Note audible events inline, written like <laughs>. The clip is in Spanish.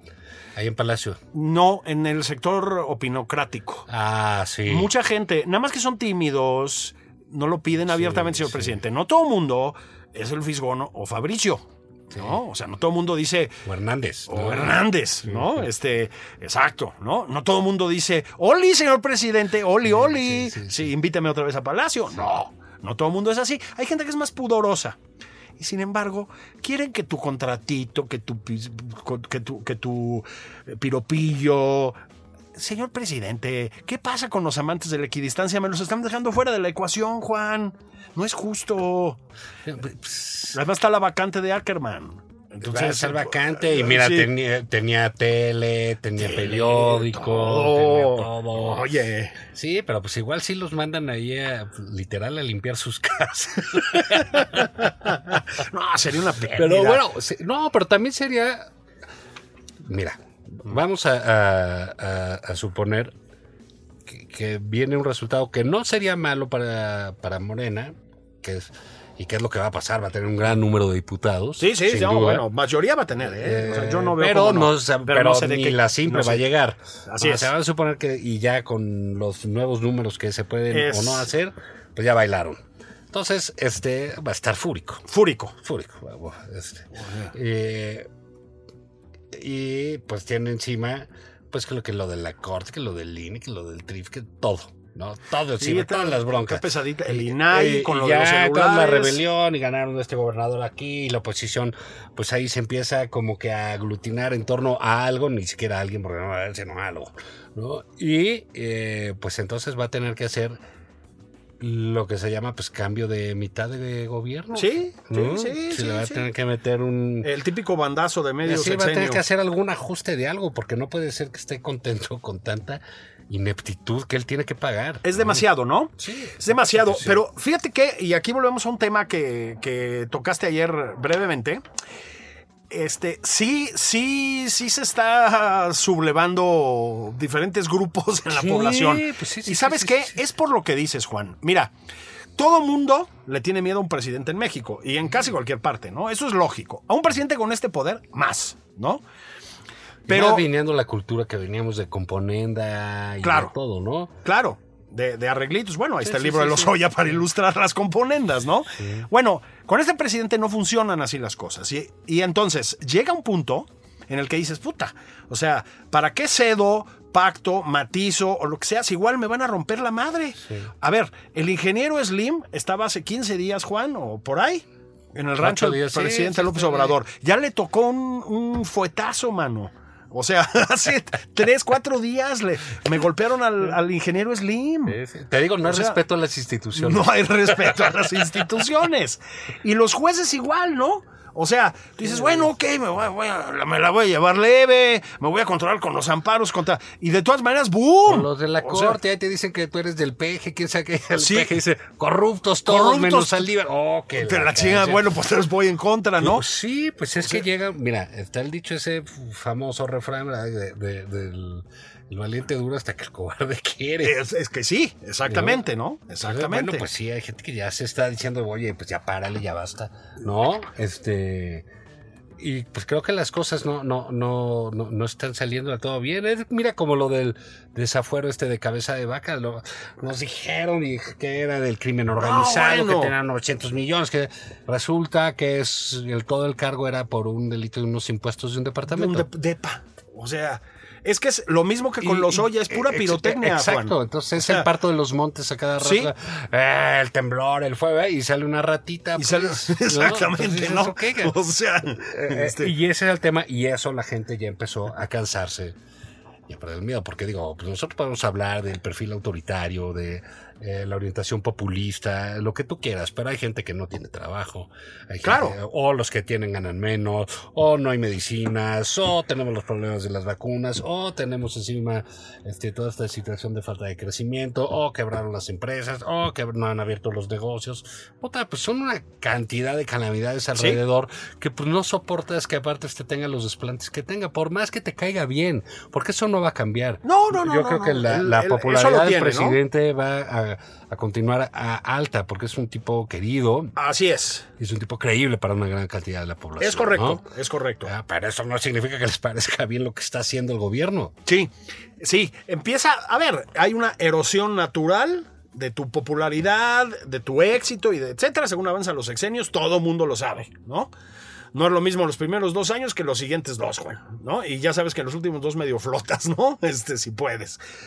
Ahí en Palacio. No en el sector opinocrático. Ah, sí. Mucha gente, nada más que son tímidos, no lo piden abiertamente, señor presidente. No todo mundo es el Fisgono o Fabricio. ¿no? O sea, no todo el mundo dice, O Hernández. o ¿no? Hernández, ¿no? Este, exacto, ¿no? No todo el mundo dice, Oli, señor presidente, Oli, Oli, sí, invítame otra vez a Palacio. No, no todo el mundo es así. Hay gente que es más pudorosa. Y sin embargo, quieren que tu contratito, que tu, que tu, que tu eh, piropillo. Señor presidente, ¿qué pasa con los amantes de la equidistancia? Me los están dejando fuera de la ecuación, Juan. No es justo. Además está la vacante de Ackerman. Entonces, ser vacante y mira, sí. tenía, tenía tele, tenía periódico, todo. tenía todo. Oye, Sí, pero pues igual sí los mandan ahí a, literal a limpiar sus <laughs> casas. <laughs> no, sería una pérdida. Pero bueno, no, pero también sería. Mira, vamos a, a- a- a suponer que, que viene un resultado que no sería malo para, para Morena, que es, y que es lo que va a pasar, va a tener un gran número de diputados. Sí, sí, sin no, bueno, mayoría va a tener, ¿eh? O sea, yo no veo pero no, o sea, pero no sé ni qué- la simple no va a llegar. Así O es. sea, van a suponer que, y ya con los nuevos números que se pueden Es- o no hacer, pues ya bailaron. Entonces, este va a estar fúrico. Fúrico. Fúrico. este. Eh, y pues tiene encima, pues que lo que lo de la corte, que lo del INE, que lo del TRIF, que todo, ¿no? Todo encima, todas las broncas. pesadita. El INAI y- con lo de los ya, toda la celulares. rebelión y ganaron este gobernador aquí y la oposición, pues ahí se empieza como que a aglutinar en torno a algo, ni siquiera a alguien, porque no va a ver, sino a algo, ¿no? Y eh, pues entonces va a tener que hacer lo que se llama pues cambio de mitad de gobierno. Sí, sí, ¿no? sí, Se sí, le va sí. a tener que meter un... El típico bandazo de medio Sí, va a tener que hacer algún ajuste de algo, porque no puede ser que esté contento <laughs> con tanta ineptitud que él tiene que pagar. Es demasiado, ¿no? Sí. Es demasiado. Sí. Pero fíjate que, y aquí volvemos a un tema que, que tocaste ayer brevemente. Este, sí, sí, sí se está sublevando diferentes grupos en la Sí, población. pues sí, sí, y sabes qué? Es por lo que dices, Juan. Mira, todo mundo le tiene miedo a un presidente en México y en casi cualquier parte, ¿no? Eso es lógico. A un presidente con este poder, más, ¿no? Pero viniendo la cultura que veníamos de componenda y Claro. de todo, ¿no? claro, de, de arreglitos. Bueno, ahí Sí, está el libro sí, de los sí. Oya para ilustrar las componendas, ¿no? Bueno, con este presidente no funcionan así las cosas. Y, y entonces llega un punto en el que dices, puta, o sea, ¿para qué cedo, pacto, matizo o lo que sea? Si igual me van a romper la madre. A ver, el ingeniero Slim estaba hace 15 días, Juan, o por ahí. En el rancho del sí, presidente sí, López. Obrador. Ya le tocó un, un fuetazo, mano. O sea, <laughs> hace tres, cuatro días le, me golpearon al, al ingeniero Slim. Te digo, no O hay sea, respeto a las instituciones. No hay <laughs> respeto a las instituciones. Y los jueces igual, ¿no? O sea, tú dices, bueno, ok, me, voy, voy a- me la voy a llevar leve, me voy a controlar con los amparos contra... Y de todas maneras, ¡boom! Con los de la O sea, corte, ahí te dicen que tú eres del peje, quién sabe qué. El Sí. peje dice, corruptos todos, Corruptos. menos Saldívar. Oh, que pero la chinga, bueno, pues les voy en contra, ¿no? Pues sí, pues es que llega, mira, está el dicho ese famoso refrán de- de- del el valiente duro hasta que el cobarde <laughs> quiere. Es, es que sí, exactamente, ¿no? Exactamente. Bueno, pues sí, hay gente que ya se está diciendo, oye, pues ya párale, ya basta. ¿No? Este. Y pues creo que las cosas no, no, no, no, no están saliendo de todo bien. Es- mira como lo del desafuero este de cabeza de vaca. lo- nos dijeron y que era del crimen organizado, bueno. que tenían 900 millones, que resulta que es el, todo el cargo era por un delito de unos impuestos de un De departamento. un dep- depa. O sea, Es que es lo mismo que con Y- los Oya, es pura pirotecnia, Exacto, Juan. entonces es el parto de los montes a cada rato. Sí. Eh, el temblor, el fuego, y sale una ratita. Y sale- pues, <laughs> ¿no? exactamente, Entonces, ¿no? O sea, Eh, este, Y ese es el tema, y eso la gente ya empezó a cansarse y a perder el miedo, porque digo, pues nosotros podemos hablar del perfil autoritario, de eh, la orientación populista, lo que tú quieras, pero hay gente que no tiene trabajo, hay gente- Claro. o los que tienen ganan menos, o no hay medicinas, o tenemos los problemas de las vacunas, o tenemos encima este, toda esta situación de falta de crecimiento, o quebraron las empresas, o que no han abierto los negocios. Puta, pues son una cantidad de calamidades alrededor que pues no soportas que aparte usted tenga los desplantes que tenga, por más que te caiga bien, porque eso no va a cambiar. No, no, no, Yo no, creo no. que la, El- la el- eso popularidad del presidente va a, a continuar a alta, porque es un tipo querido Así es. y es un tipo creíble para una gran cantidad de la población. Es correcto, ¿no? es correcto. Ah, pero eso no significa que les parezca bien lo que está haciendo el gobierno. Sí, sí. Empieza, a ver, hay una erosión natural de tu popularidad, de tu éxito y de etcétera. Según avanzan los sexenios, todo mundo lo sabe, ¿no? No es lo mismo los primeros dos años que los siguientes dos, Juan, ¿no? Y ya sabes que los últimos dos medio flotas, ¿no? <laughs> Este, si puedes.